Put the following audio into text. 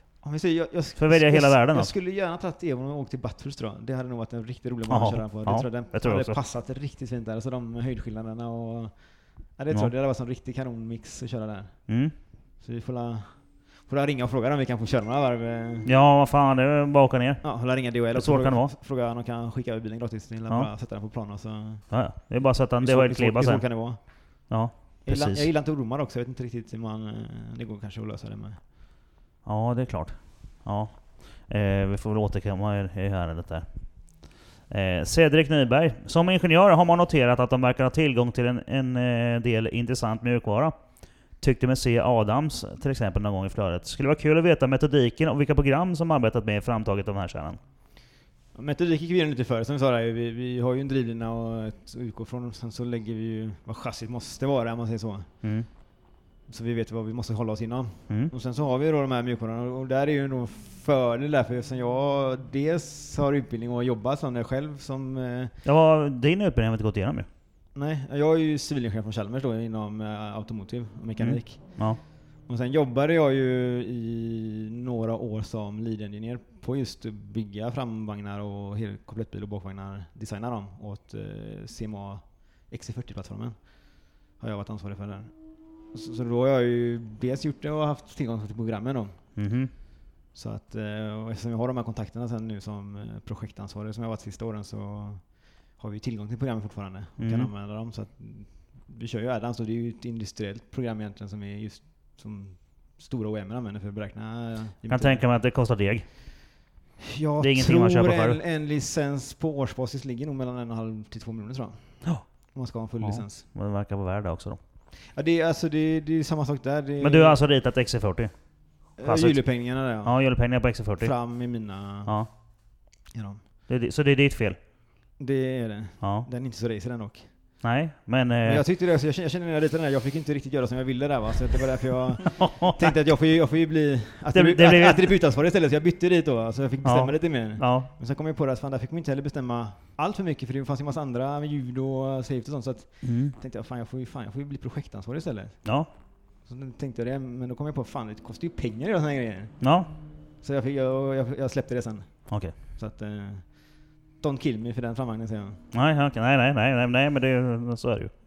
Om vi säger, jag, jag, Får välja jag, hela jag, världen, Jag alltså. skulle gärna tagit Evon och åkt till Bathurst tror jag. Det hade nog varit en riktigt rolig bana Ja, att köra på. Det ja, tror jag den jag tror hade också. passat riktigt fint där. Alltså de höjdskillnaderna och... Ja, det Ja. tror jag. Det hade varit en riktig kanonmix att köra där. Mm. Så vi får la, får la ringa och fråga om vi kan få köra några varv. eh. Ja, vad fan, det är bara att åka ner. Ja, får la ringa DHL och Så kan det vara. fråga, fråga om de kan skicka över bilen gratis till ja. Ja. bara sätta den på plan och så... Ja, ja. Det är bara att sätta en hur svårt- hur DHL-klibba svårt- hur sen. svårt kan det vara? Ja, Jag gillar, jag precis. gillar inte ormar också. Jag vet inte riktigt hur man... eh, Det går kanske att lösa det med. Ja, det är klart. Ja. Eh, vi får väl återkomma i i ärendet där. Eh, Cedric Nyberg. Som ingenjör har man noterat att de verkar ha tillgång till en, en eh, del intressant mjukvara. Tyckte mig se Adams till exempel någon gång i flödet. Skulle vara kul att veta metodiken och vilka program som arbetat med i framtaget av den här kärnan. Metodik gick vi igenom lite före som vi sa där. Vi, vi har ju en drivlina och ett utgår från och sen så lägger vi ju vad chassit måste vara om man säger så. Mm. Så vi vet vad vi måste hålla oss inom. Mm. Och sen så har vi ju då de här mjukvarorna och- och där är ju nog en fördel därför eftersom jag dels har utbildning och har jobbat som det själv som... Eh, Det var din utbildning har vi inte gått igenom ju. nej, jag är ju civilingenjör från Chalmers då inom eh, automotiv och mekanik. Ja. Och sen jobbade jag ju i några år som lead-engineer på just att bygga framvagnar och hel- komplettbil och bakvagnar, designa dem åt eh, CMA XC40-plattformen. E Har jag varit ansvarig för där. Så, så då har jag ju dels gjort det och haft tillgång till programmen då. Mhm. Så att, eh, och eftersom jag har de här kontakterna sen nu som eh, projektansvarig som jag har varit sista åren så har vi tillgång till programmen fortfarande och Mm. kan använda dem. Så att, mm, vi kör ju Adams och det är ju ett industriellt program egentligen som är just som stora OM använder för att beräkna. eh, Kan dimensioner. tänka mig att det kostar deg. Jag det är ingenting tror man köper själv. en, en licens på årsbasis ligger nog mellan en och en halv till två miljoner tror jag. Ja. Om man ska ha en full Ja. licens. Men det verkar vara värd det också då. Ja, det är alltså det, det är samma sak där. Det Men du har alltså ritat XC40? alltså chassit? Hjulupphängningarna där ja. Ja, julpengar på XC40? Fram i mina... Ja. Ja. då. Det är di- Så det är ditt fel? Det är det. Ja. Den är inte så racer den dock. Nej, men... eh, Men jag tyckte det, så jag känner- jag känner när jag ritade den här, jag fick inte riktigt göra som jag ville där va, så det var därför jag tänkte att jag får ju, jag får ju bli attribut- det blev- att- attributansvarig istället, så jag bytte dit då, så jag fick bestämma Ja. lite mer. ja. Men sen kom jag på det att fan, där fick man inte heller bestämma allt för mycket, för det fanns ju massa andra med ljud och safety och sånt, så att tänkte jag fan jag får ju, fan, jag får ju bli projektansvarig istället. ja. Så då tänkte jag det, men då kom jag på fan det kostar ju pengar att göra såna här grejer. Ja. Så jag, fick, jag, jag, jag släppte det sen. Okej. Så att, eh, don't kill me för den framvagnen säger jag. Nej, okej. nej, nej, nej, nej, nej, men det, är- så är det ju.